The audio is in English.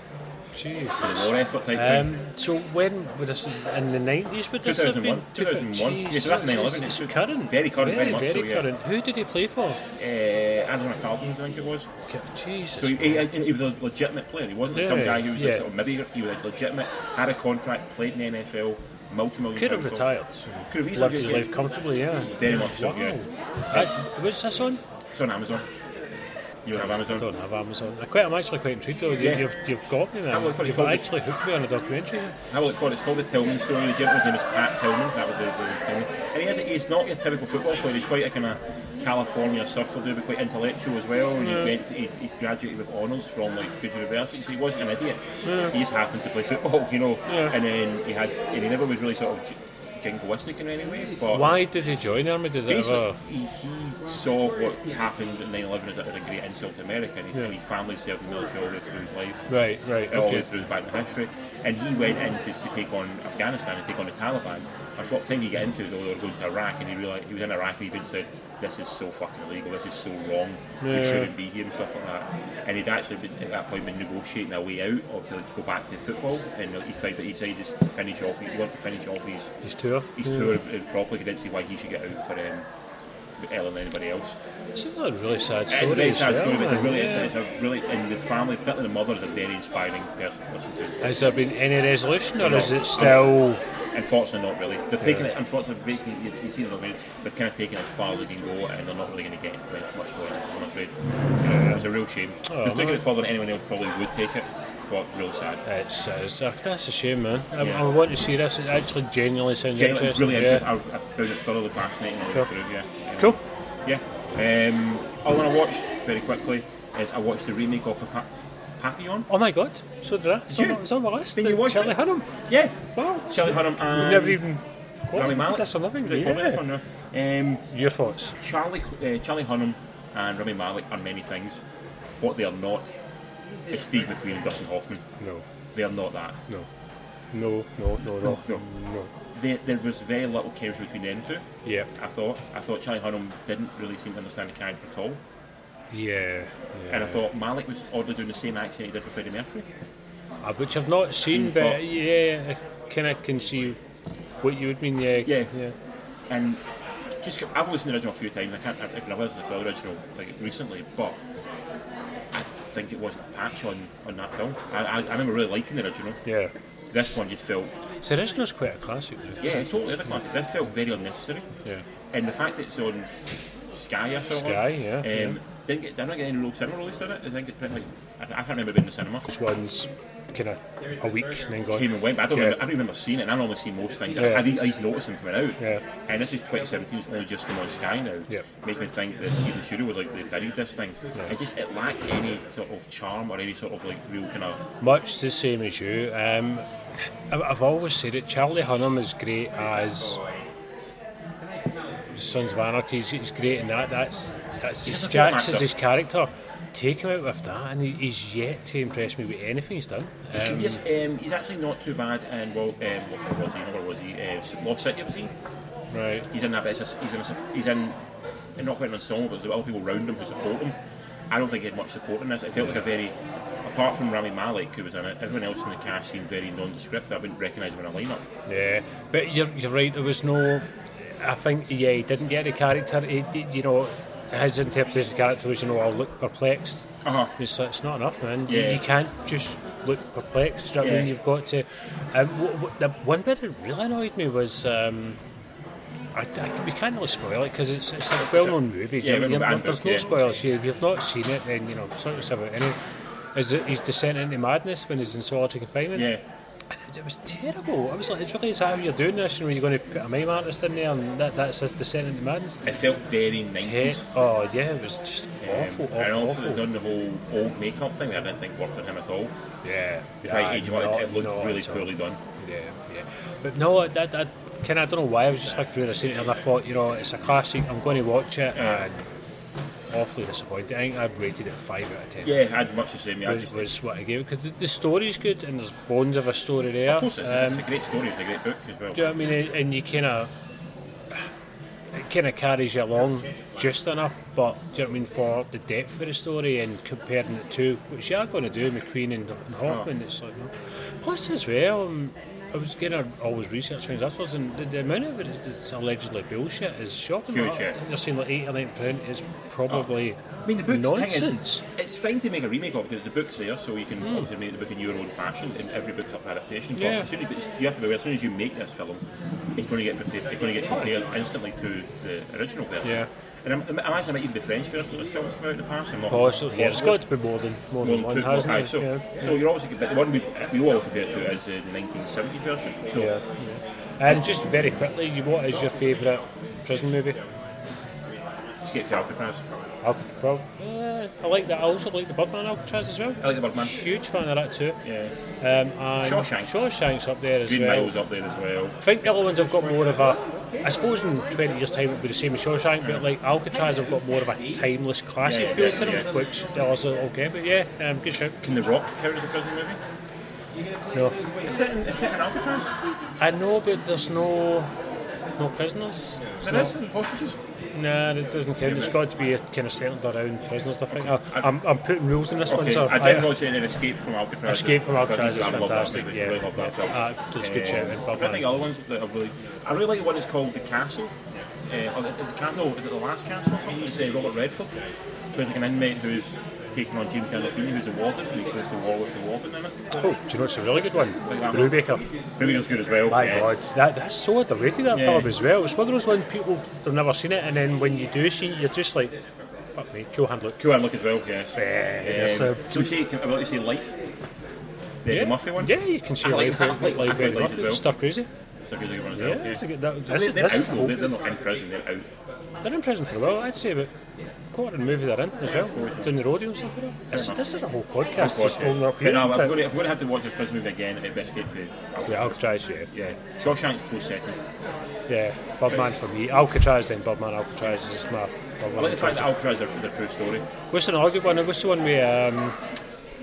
for the jeez. war effort type thing. Um, so when would this in the nineties would this have been? 2001. 2001. Yeah, so that's 9/11. It's, It's current. very current, Very, very much very so, yeah. current. Who did he play for? uh, Andrew McCartan, I think it was. G- Jesus. So he, he, he was a legitimate player. He wasn't like some Yeah, guy who was yeah. like sort of maybe he was a legitimate, had a contract, played in the NFL, multi-million. could have pound- retired. Could have easily Lived his yeah. life comfortably. Yeah. Very much so. Yeah. That- what's this on? It's on Amazon. You have I Amazon. don't have Amazon. I quite, I'm actually quite intrigued though. You, Yeah. You've, you've got me, Have a man. look for the You've copy. actually hooked me on a documentary. Have a look for it. It's called the Tillman story. The gentleman's name is Pat Tillman. That was the, the thing. And he is, he's not your typical football player. He's quite a kind of California surfer dude, but quite intellectual as well. And he, went, he, he graduated with honours from like good universities. He wasn't an idiot. He just happened to play football, you know. Yeah. And then he had, and he never was really sort of j- jingoistic in any way. But Why did he join the army? Did it Basically, ever? he, he saw what happened in 9/11 as a, as a great insult to America, and his, and his family served in the military all the way through his life Right, right, all the way okay. through the back of history. And he went in to, to take on Afghanistan and take on the Taliban. And what time he got into it, though, they were going to Iraq, and he realized he was in Iraq, and he even said, "This is so fucking illegal. This is so wrong. We Yeah. shouldn't be here and stuff like that." And he'd actually been, at that point been negotiating a way out or to, to go back to football. And he said that he said just to finish off, he wanted to finish off his His tour. his Yeah. tour uh, properly. He didn't see why he should get out for um, Ellen than anybody else. It's a really sad It's story. a very as sad well, story, but it's a man. really, Yeah. it's, a, it's a really, and the family, particularly the mother, is a very inspiring person to listen to. Has there been any resolution, or No. is it still? Unfortunately, not really. They've taken it. Unfortunately, basically, you, you see them. They've kind of taken it as far as they can go, and they're not really going to get like, much more. I'm afraid. Uh, it's a real shame. Oh, they've taken no. it further than anyone else probably would take it, but real sad. It's, it's uh, that's a shame, man. I, Yeah. I want to see this. It actually genuinely sounds Yeah, it's interesting. really yeah. interesting. I, I found it thoroughly fascinating. all the way Cool. through, Yeah. Yeah. Cool. Yeah. Um, all I watched very quickly is I watched the remake of Papa- Papillon. Oh my god! So did I? It's on you? my- it's on my list. Then you watched Charlie it? Hunnam. Yeah. Wow. Charlie Hunnam and We've never even. Rami Malek. That's another thing. Did they call it this Yeah. one, no? Um, Your thoughts? Charlie uh, Charlie Hunnam and Rami Malek are many things. What they are not is Steve McQueen and Dustin Hoffman. No. They are not that. No. No, no, no, no. No. No. They, there was very little chemistry between them two. Yeah. I thought I thought Charlie Hunnam didn't really seem to understand the character at all, Yeah. and I thought Malik was oddly doing the same accent he did for Freddie Mercury. Uh, Which I've not seen, But- but yeah, I kind of can see what you would mean. Yeah. Yeah. yeah. And just I've listened to the original a few times. I can't. I, I have listened to the original like recently, but I think it was a patch on, on that film. I, I, I remember really liking the original. Yeah. This one just felt So this one's quite a classic. Though. yeah, it's totally other classic. This felt very unnecessary. Yeah. And the fact that it's on Sky or something. Sky, yeah, Um, yeah. Didn't get, did I not get any local cinema release, did it? I think it went like, I, I can't remember being in the cinema. This one's kind of a week and then gone. Came and went, but I don't, Yeah. remember, I don't remember seeing it, and I normally see most things. I, Yeah. I, at least notice them coming out. Yeah. And this is 2017, it's only just come on Sky now. Yeah. Makes me think that even Studio was like, they buried this thing. It just, it lacked any sort of charm or any sort of like real kind of, Much the same as you. Um, I- I've always said it. Charlie Hunnam is great as Sons of Anarchy. He's, he's great in that. That's that's He's just a film Jax is actor. his character. Take him out with that, and he, he's yet to impress me with anything he's done. Um, yes, um, he's actually not too bad in, well, um, what was he, where was he, uh, Lost City, was he? right. he's in that bit. It's a, he's in, a, su- he's in and not quite an ensemble, but there's other people around him who support him. I don't think he had much support in this. It felt like a very, apart from Rami Malik who was in it, everyone else in the cast seemed very nondescript. I wouldn't recognise him in a lineup. Yeah, but you're, you're right. There was no. I think yeah, he didn't get the character. He, did- you know, his interpretation of the character was you know I look perplexed. Uh-huh. It's, it's not enough, man. You- Yeah. You, can't just look perplexed. Do you know what I mean? Yeah. You've got to. Um, w- w- the one bit that really annoyed me was. Um, I, I, we can't really spoil it because it's, it's a well-known movie. do you yeah, know what I mean? well-known There's book, no yeah. spoilers here. If you've not seen it, then you know sort yourself out. Anyway, is it his descent into madness when he's in solitary confinement? Yeah, It was terrible. I was like, it's really is that how you're doing this? And were you going to put a mime artist in there? And that, that's his descent into madness. it felt very 90s. Oh yeah, it was just Um, awful, awful, and also awful. they've done the whole old makeup thing that I didn't think worked on him at all. yeah, It's like, age no, it looked no, really it's all- poorly done. Yeah, yeah. But no, that that kind of I don't know why I was just like through the scene and I thought, you know, it's a classic. I'm going to watch it and awfully disappointed. I think I rated it five out of ten. Yeah, I had much the same. Yeah, I Was, just, was what I gave because the, the story's good and there's bones of a story there. of course, it's, it's Um, a great story. It's a great book as well. Do you know what I mean? And- And you kind of it kind of carries you along just enough, but do you know what I mean for the depth of the story and comparing it to which you are going to do McQueen and, and Oh. Hoffman. It's like no. plus as well. Um, I was getting always research things afterwards, and the, the amount of it that's allegedly bullshit is shocking. Huge, I- yeah. Oh. I think You're saying like eight or nine percent is probably I mean, the book nonsense. Thing is, it's fine to make a remake of it because the book's there, so you can obviously make the book in your own fashion, and every book's up for adaptation. But Yeah. as soon as, it's- you have to be aware, as soon as you make this film, it's going to get prepared, it's going to get compared instantly to the original version. Yeah. And I'm, I'm- I imagine I might even the French version of this film's come out in the past. I'm not Possibly, yeah, Oh, it's possible. got to be more than more Well, than one, two- well, hasn't aye, it? So, Yeah. so you're obviously, but the one we, we all compare to is uh, the 1970 version. So Yeah. And just very quickly, you- what is your favourite prison movie? Escape from Alcatraz. Alcatraz. Uh, I like that. I also like the Birdman Alcatraz as well. I like the Birdman. Huge fan of that too. Yeah. Um, and Shawshank. Shawshank's up there as Green well. Mile's up there as well. I think the other ones have got more of a. I suppose in 20 years' time it would be the same as Shawshank, but like Alcatraz have got more of a timeless classic Yeah, feel yeah, to them, yeah. which they also okay. But yeah, um, good shout. Can The Rock count as a prison movie? No. Is it in, is it in Alcatraz? I know, but there's no no prisoners. Is it this in Hostages? Nah, it doesn't count. It's got to be a kind of centred around prisoners. I think I, I'm, I'm putting rules in this one, Okay, so I did watch it in Escape from Alcatraz. Escape from Alcatraz is I love that fantastic, movie, yeah. really love that film. Uh, it's good shit, and Bob I think the other ones that I really, I really like the one that's called The Castle. Uh, or the, the Castle, is it The Last Castle or something? It's uh, Robert Redford. So it's like an inmate who's taking on James Gandolfini, who's a warden, and he goes to war with the warden in it. Oh, do you know it's a really good one? that one. Brubaker. Ruby's good as well. My yeah. God, that, that's so underrated, that Yeah. film as well. It's one of those ones people, they've never seen it, and then when you do see it, you're just like, fuck me, cool hand look. Cool and look as well, yes. Yeah, yes, um, uh, so we say, can, about to say Life. The, the Murphy one? Yeah, you can see I like life, that, I life, like life, that, I very like it rough. as well. It's stuff crazy. It's a really good one as Yeah, well. that's a good, that, I that's, mean, they're that's out a though, whole, they're, they're not in prison, they're out. they're in prison for a while, I'd say, but quarter of the movie they're in as well, doing the rodeo and stuff like that. This, enough. this is a whole podcast Watch just it. going up here. But no, isn't I'm it? going, to, I'm going to have to watch the prison movie again at Best Escape for Yeah, Alcatraz, yeah. Yeah, Shawshank's close second. Yeah, Birdman for me. Alcatraz then, Birdman Alcatraz is my I Birdman. like the fact Alcatraz. that Alcatraz is a true story. What's another good one? What's the one with um,